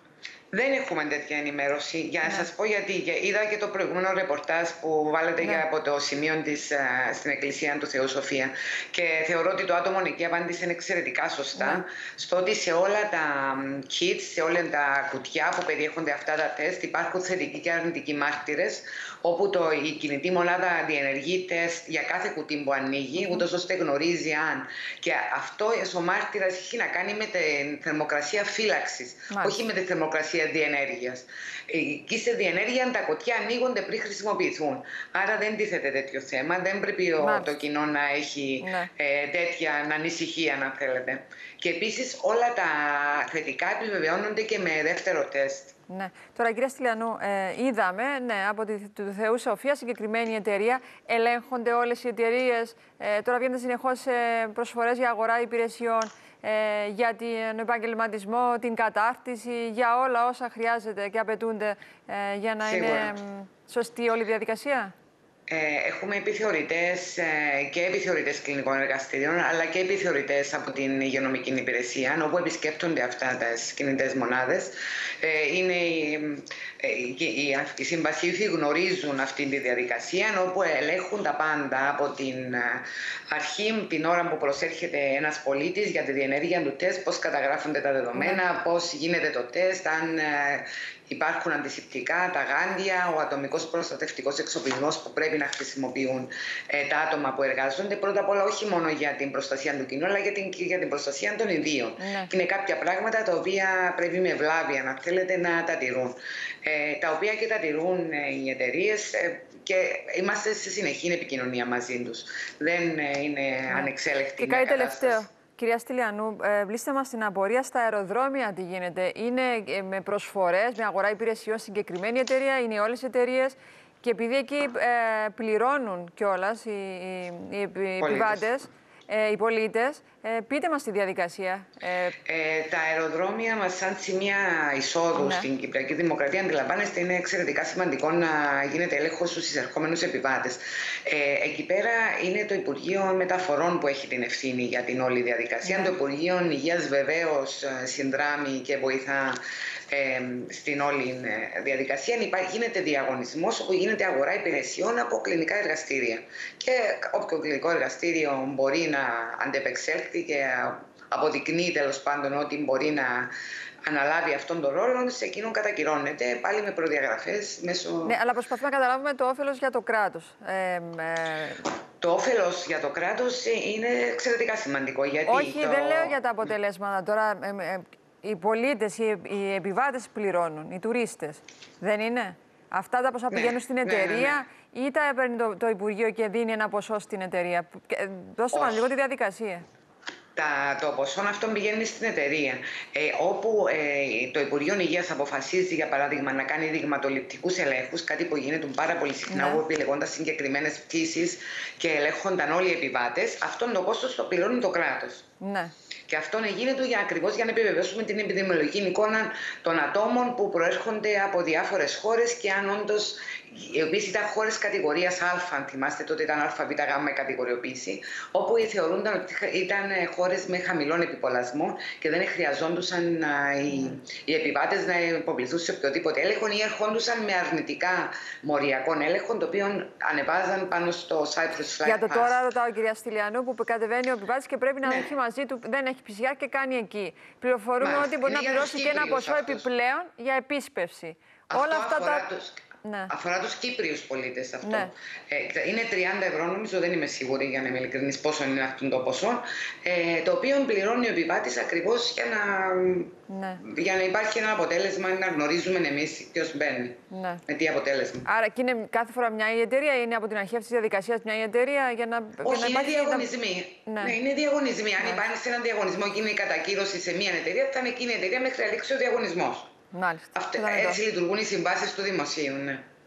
Δεν έχουμε τέτοια ενημέρωση. Για να ναι. σας πω γιατί. Είδα και το προηγούμενο ρεπορτάζ που βάλετε ναι. από το σημείο της στην Εκκλησία του Θεού Σοφία. Και θεωρώ ότι το άτομο εκεί απάντησε εξαιρετικά σωστά ναι. στο ότι σε όλα τα kits, σε όλα τα κουτιά που περιέχονται αυτά τα τεστ, υπάρχουν θετικοί και αρνητικοί μάρτυρες, όπου το, η κινητή μονάδα διενεργεί τεστ για κάθε κουτί που ανοίγει, ούτως ώστε γνωρίζει αν. Και αυτό ο μάρτυρας έχει να κάνει με τη θερμοκρασία φύλαξης, όχι με τη θερμοκρασία διενέργειας. Εκεί σε διενέργεια τα κοτιά ανοίγονται πριν χρησιμοποιηθούν. Άρα δεν τίθεται τέτοιο θέμα. Δεν πρέπει το κοινό να έχει ναι. ε, τέτοια να ανησυχία, αν θέλετε. Και επίσης όλα τα θετικά επιβεβαιώνονται και με δεύτερο τεστ. Ναι. Τώρα, κυρία Στυλιανού, ε, είδαμε ναι, από τη του Θεού Σοφία, συγκεκριμένη εταιρεία, ελέγχονται όλες οι εταιρείες. Ε, τώρα βγαίνετε συνεχώς σε προσφορές για αγορά υπηρεσιών. Ε, για τον επαγγελματισμό, την κατάρτιση, για όλα όσα χρειάζεται και απαιτούνται ε, για να Σίγουρα. είναι μ, σωστή όλη η διαδικασία; Ε, έχουμε επιθεωρητές ε, και επιθεωρητές κλινικών εργαστηρίων αλλά και επιθεωρητές από την υγειονομική υπηρεσία όπου επισκέπτονται αυτά τα κινητές μονάδες. Ε, είναι, οι, ε, οι, οι συμπασίφοι γνωρίζουν αυτή τη διαδικασία όπου ελέγχουν τα πάντα από την ε, αρχή την ώρα που προσέρχεται ένας πολίτης για τη διενέργεια του τεστ, πώς καταγράφονται τα δεδομένα, πώς γίνεται το τεστ, αν ε, υπάρχουν αντισηπτικά, τα γάντια, ο ατομικός προστατευτικός εξοπλισμός που πρέπει να χρησιμοποιούν ε, τα άτομα που εργάζονται. Πρώτα απ' όλα όχι μόνο για την προστασία του κοινού, αλλά για την, και για την προστασία των ιδίων. Ναι. Και είναι κάποια πράγματα τα οποία πρέπει με βλάβεια, αν θέλετε, να τα τηρούν. Ε, τα οποία και τα τηρούν ε, οι εταιρείες και είμαστε σε συνεχή επικοινωνία μαζί τους. Δεν ε, είναι ανεξέλεκτη Και μια κάτι κατάσταση. τελευταίο. Κυρία Στυλιανού, ε, βλήστε μας την απορία στα αεροδρόμια τι γίνεται. Είναι ε, με προσφορές, με αγορά υπηρεσιών συγκεκριμένη εταιρεία, είναι όλες οι εταιρείες. Και επειδή εκεί ε, πληρώνουν κιόλας οι, οι, οι επι- επιβάτες, ε, οι πολίτες, ε, πείτε μας τη διαδικασία. Ε, Ε, τα αεροδρόμια μας σαν σημεία εισόδου Ναι. στην Κυπριακή Δημοκρατία αντιλαμβάνεστε είναι εξαιρετικά σημαντικό να γίνεται έλεγχος στους εισερχόμενους επιβάτες. Ε, εκεί πέρα είναι το Υπουργείο Μεταφορών που έχει την ευθύνη για την όλη διαδικασία. Ναι. Το Υπουργείο Υγείας βεβαίως ε, συνδράμει και βοηθά ε, στην όλη ε, διαδικασία. Υπά- γίνεται διαγωνισμός όπου γίνεται αγορά υπηρεσιών από κλινικά εργαστήρια. Και όποιο κλινικό εργαστήριο μπορεί να αντεπεξέλθει και αποδεικνύει τέλος πάντων ότι μπορεί να αναλάβει αυτόν τον ρόλο, σε εκείνον κατακυρώνεται πάλι με προδιαγραφές μέσω... ναι, αλλά προσπαθούμε να καταλάβουμε το όφελος για το κράτος. Ε, ε, Το όφελος για το κράτος είναι εξαιρετικά σημαντικό γιατί όχι, το... δεν λέω για τα αποτελέσματα. Τώρα, ε, ε, οι πολίτες, οι, οι επιβάτες πληρώνουν, οι τουρίστες. Δεν είναι; Αυτά τα ποσά Ναι, πηγαίνουν στην ναι, ναι, εταιρεία ή τα παίρνει το, το Υπουργείο και δίνει ένα ποσό στην εταιρεία; Και, ε, Δώστε μας Όχι. λίγο τη διαδικασία. Τα, το ποσό αυτό πηγαίνει στην εταιρεία. Ε, όπου ε, το Υπουργείο Υγείας αποφασίζει, για παράδειγμα, να κάνει δειγματοληπτικούς ελέγχους, κάτι που γίνεται πάρα πολύ συχνά, Ναι. όπου επιλεγώντα συγκεκριμένες πτήσεις και ελέγχονταν όλοι οι επιβάτες, αυτόν το κόστος το πληρώνει το κράτος. Ναι. Και αυτό γίνεται για ακριβώς για να επιβεβαιώσουμε την επιδημιολογική εικόνα των ατόμων που προέρχονται από διάφορες χώρες και αν όντω. Οι οποίες ήταν χώρες κατηγορίας Α, αν θυμάστε τότε ήταν ΑΒΓ η κατηγοριοποίηση, όπου θεωρούνταν ότι ήταν χώρες με χαμηλόν επιπολασμό και δεν χρειαζόντουσαν α, οι, οι επιβάτες να υποβληθούν σε οποιοδήποτε έλεγχο ή ερχόντουσαν με αρνητικά μοριακών έλεγχων, το οποίο ανεβάζαν πάνω στο Cyprus Flight Για το Pass. τώρα ρωτάω κυρία Στυλιανού που κατεβαίνει ο επιβάτης και πρέπει να Ναι. έχει μαζί του, δεν έχει PCR και κάνει εκεί. Πληροφορούμε Μάλιστα. ότι μπορεί Είναι να για τους πληρώσει και ένα Κύπριους ποσό αυτούς. επιπλέον για επίσπευση. Αυτό Όλα αυτά αφορά τα... Τους, Ναι. αφορά τους Κύπριους πολίτες αυτό. Ναι. Ε, είναι 30 ευρώ νομίζω, δεν είμαι σίγουρη για να είμαι ειλικρινής πόσο είναι αυτό το ποσό, ε, το οποίο πληρώνει ο επιβάτης ακριβώς για να, Ναι. για να υπάρχει ένα αποτέλεσμα, να γνωρίζουμε εμείς ποιος μπαίνει, Ναι. με τι αποτέλεσμα. Άρα και είναι κάθε φορά μια η εταιρεία, είναι από την αρχή αυτής της διαδικασίας μια η εταιρεία για να, για Όχι, να είναι υπάρχει. διαγωνισμοί. Ναι. Ναι. είναι διαγωνισμοί. Αν Ναι. υπάρχει σε έναν διαγωνισμό και είναι η κατακύρωση σε μία εταιρεία, θα είναι εκείνη η εταιρεία μέχρι να λήξει ο διαγωνισμός. Μάλιστα. Αυτέ, Κατανοητό. έτσι λειτουργούν οι συμβάσεις του δημοσίου. Ναι.